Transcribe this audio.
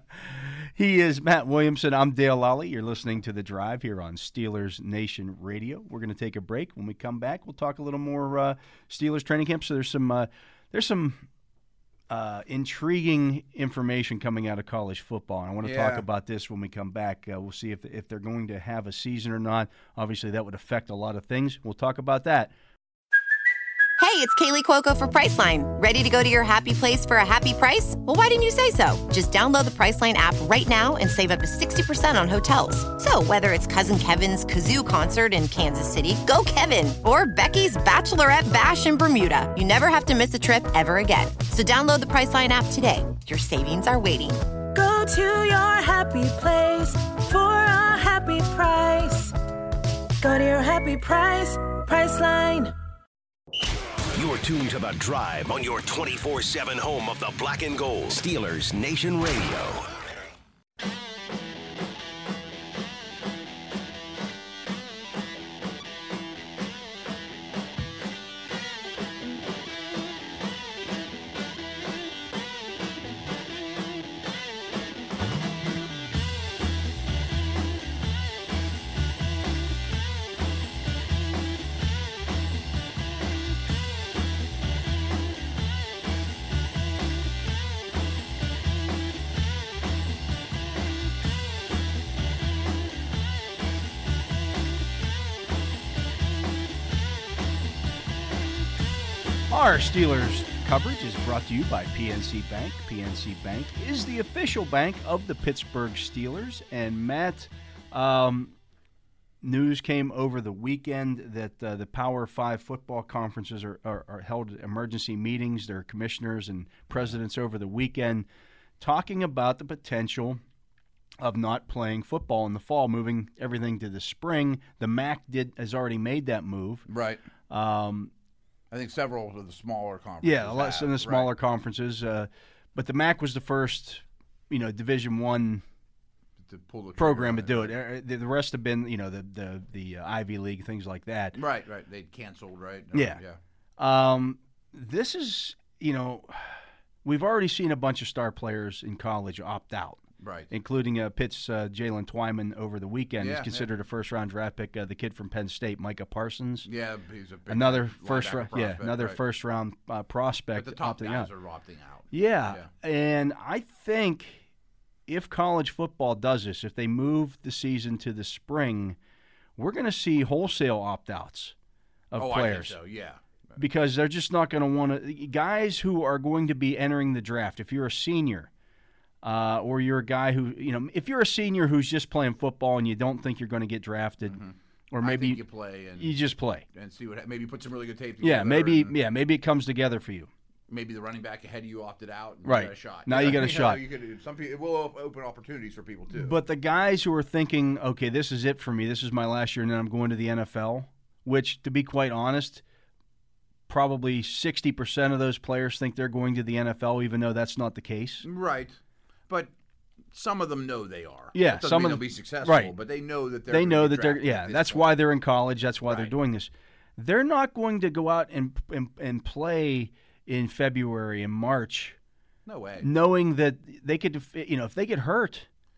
He is Matt Williamson. I'm Dale Lally. You're listening to The Drive here on Steelers Nation Radio. We're going to take a break. When we come back, we'll talk a little more uh, Steelers training camp. So there's some uh, there's some uh, intriguing information coming out of college football, and I want to talk Yeah. about this when we come back. Uh, we'll see if if they're going to have a season or not. Obviously, that would affect a lot of things. We'll talk about that. Hey, it's Kaylee Cuoco for Priceline. Ready to go to your happy place for a happy price? Well, why didn't you say so? Just download the Priceline app right now and save up to 60% on hotels. So, whether it's Cousin Kevin's Kazoo concert in Kansas City, go Kevin, or Becky's Bachelorette Bash in Bermuda, you never have to miss a trip ever again. So, download the Priceline app today. Your savings are waiting. Go to your happy place for a happy price. Go to your happy price, Priceline. You're tuned to The Drive on your 24 7 home of the black and gold. Steelers Nation Radio. Our Steelers coverage is brought to you by PNC Bank. PNC Bank is the official bank of the Pittsburgh Steelers. And Matt, um, news came over the weekend that uh, the Power Five football conferences are, are, are held emergency meetings. Their commissioners and presidents over the weekend talking about the potential of not playing football in the fall, moving everything to the spring. The MAC did has already made that move. Right. Um, I think several of the smaller conferences. yeah, less have, than the right. smaller conferences. Uh, but the MAC was the first, you know, Division One to pull the trigger program on to do it. Uh, The the rest have been, you know, the the the uh, Ivy League things like that. Right, right. They'd canceled, right? Yeah. Yeah. Um, this is, you know, we've already seen a bunch of star players in college opt out, Right. including uh, Pitt's uh, Jalen Twyman over the weekend. Yeah, He's yeah. considered a first round draft pick. Uh, the kid from Penn State, Micah Parsons. Yeah, he's a big Another linebacker first round, yeah, prospect, another right. first round uh, prospect But the top opting out. guys are opting out. Yeah. And I think if college football does this, if they move the season to the spring, we're going to see wholesale opt outs of oh, players I think so. Yeah. because they're just not going to want to. Guys who are going to be entering the draft, if you're a senior uh, or you're a guy who, you know, if you're a senior who's just playing football and you don't think you're going to get drafted, or Mm-hmm. I maybe think you, you play and just play. and see what ha- maybe put some really good tape together. Yeah, maybe. and Yeah, maybe it comes together for you. maybe the running back ahead of you opted out. And Right. You got a shot. Now you got a know, shot. You could, some people, it will op- open opportunities for people too. But the guys who are thinking, okay, this is it for me. This is my last year, and then I'm going to the NFL. Which, to be quite honest, probably 60% of those players think they're going to the NFL, even though that's not the case. Right. But some of them know they are. Yeah, That doesn't some mean of them- they'll be successful, right. but they know that they're. they gonna know be that they're drafted at yeah this that's point. why they're in college that's why they're Right. doing this they're not going to go out and, and and play in february and march No way. knowing that they could you know if they get hurt